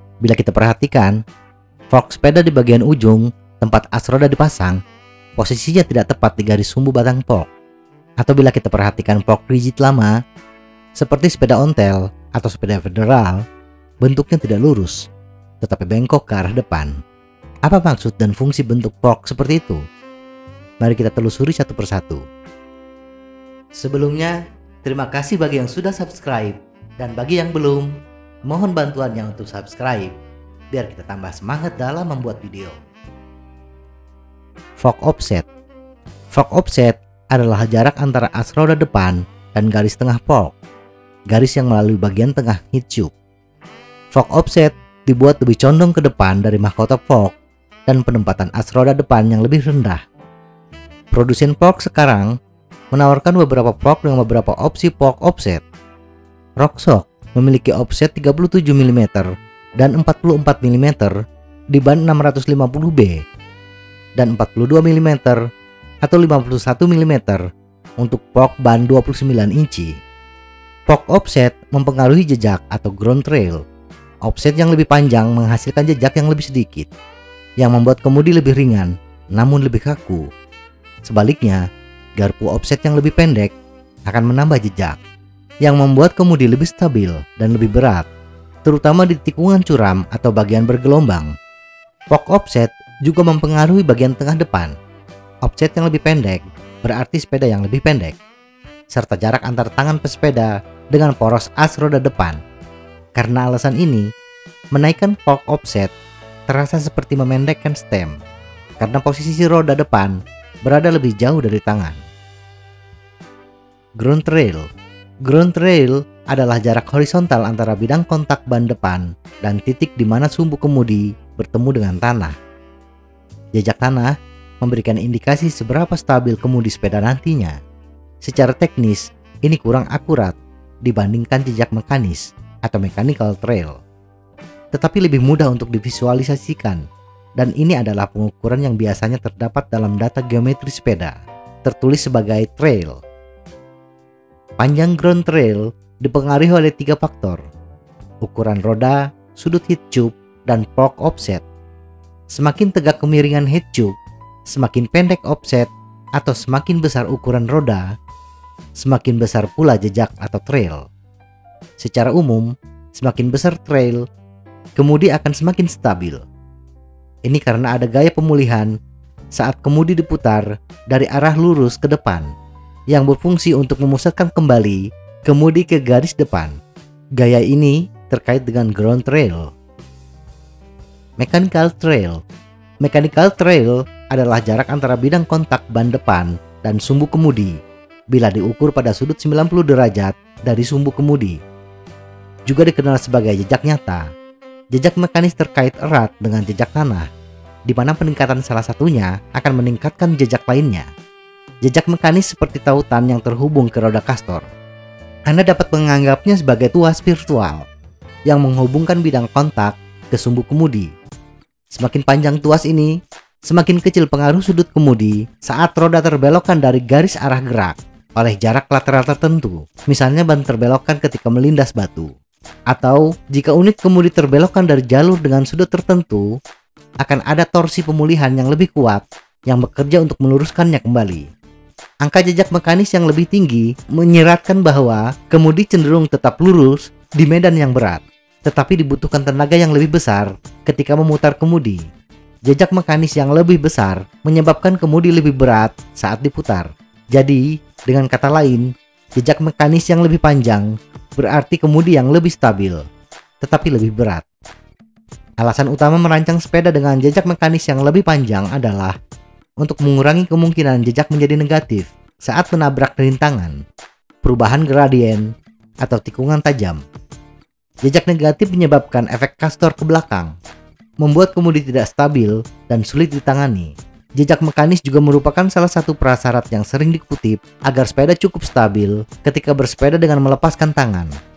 Bila kita perhatikan, fork sepeda di bagian ujung tempat as roda dipasang, posisinya tidak tepat di garis sumbu batang fork. Atau bila kita perhatikan fork rigid lama, seperti sepeda ontel atau sepeda federal, bentuknya tidak lurus, tetapi bengkok ke arah depan. Apa maksud dan fungsi bentuk fork seperti itu? Mari kita telusuri satu persatu. Sebelumnya, terima kasih bagi yang sudah subscribe dan bagi yang belum, mohon bantuannya untuk subscribe biar kita tambah semangat dalam membuat video. Fork offset. Fork offset adalah jarak antara as roda depan dan garis tengah fork. Garis yang melalui bagian tengah heat tube. Fork offset dibuat lebih condong ke depan dari mahkota fork dan penempatan as roda depan yang lebih rendah. Produsen fork sekarang menawarkan beberapa fork dengan beberapa opsi fork offset. Rocksock memiliki offset 37 mm dan 44 mm di ban 650B dan 42 mm atau 51 mm untuk fork ban 29 inci. Fork offset mempengaruhi jejak atau ground trail. Offset yang lebih panjang menghasilkan jejak yang lebih sedikit, yang membuat kemudi lebih ringan namun lebih kaku. Sebaliknya, garpu offset yang lebih pendek akan menambah jejak, yang membuat kemudi lebih stabil dan lebih berat, terutama di tikungan curam atau bagian bergelombang. Fork offset juga mempengaruhi bagian tengah depan. Offset yang lebih pendek berarti sepeda yang lebih pendek, serta jarak antar tangan pesepeda dengan poros as roda depan. Karena alasan ini, menaikkan fork offset terasa seperti memendekkan stem, karena posisi roda depan berada lebih jauh dari tangan. Ground trail Ground trail adalah jarak horizontal antara bidang kontak ban depan dan titik di mana sumbu kemudi bertemu dengan tanah. Jejak tanah memberikan indikasi seberapa stabil kemudi sepeda nantinya. Secara teknis, ini kurang akurat dibandingkan jejak mekanis atau mechanical trail. Tetapi lebih mudah untuk divisualisasikan dan ini adalah pengukuran yang biasanya terdapat dalam data geometri sepeda, tertulis sebagai trail. Panjang ground trail dipengaruhi oleh tiga faktor, ukuran roda, sudut heat tube, dan fork offset. Semakin tegak kemiringan heat tube, semakin pendek offset atau semakin besar ukuran roda, semakin besar pula jejak atau trail. Secara umum, semakin besar trail, kemudi akan semakin stabil. Ini karena ada gaya pemulihan saat kemudi diputar dari arah lurus ke depan yang berfungsi untuk memusatkan kembali kemudi ke garis depan. Gaya ini terkait dengan ground trail. Mechanical trail Mechanical trail adalah jarak antara bidang kontak ban depan dan sumbu kemudi bila diukur pada sudut 90 derajat dari sumbu kemudi. Juga dikenal sebagai jejak nyata. Jejak mekanis terkait erat dengan jejak tanah, di mana peningkatan salah satunya akan meningkatkan jejak lainnya. Jejak mekanis seperti tautan yang terhubung ke roda kastor. Anda dapat menganggapnya sebagai tuas virtual yang menghubungkan bidang kontak ke sumbu kemudi. Semakin panjang tuas ini, semakin kecil pengaruh sudut kemudi saat roda terbelokkan dari garis arah gerak oleh jarak lateral tertentu. Misalnya ban terbelokkan ketika melindas batu. Atau jika unit kemudi terbelokkan dari jalur dengan sudut tertentu, akan ada torsi pemulihan yang lebih kuat yang bekerja untuk meluruskannya kembali. Angka jejak mekanis yang lebih tinggi menyeratkan bahwa kemudi cenderung tetap lurus di medan yang berat tetapi dibutuhkan tenaga yang lebih besar ketika memutar kemudi. Jejak mekanis yang lebih besar menyebabkan kemudi lebih berat saat diputar. Jadi, dengan kata lain, jejak mekanis yang lebih panjang berarti kemudi yang lebih stabil, tetapi lebih berat. Alasan utama merancang sepeda dengan jejak mekanis yang lebih panjang adalah untuk mengurangi kemungkinan jejak menjadi negatif saat menabrak rintangan, perubahan gradien, atau tikungan tajam. Jejak negatif menyebabkan efek kastor ke belakang, membuat kemudi tidak stabil dan sulit ditangani. Jejak mekanis juga merupakan salah satu prasyarat yang sering dikutip agar sepeda cukup stabil ketika bersepeda dengan melepaskan tangan.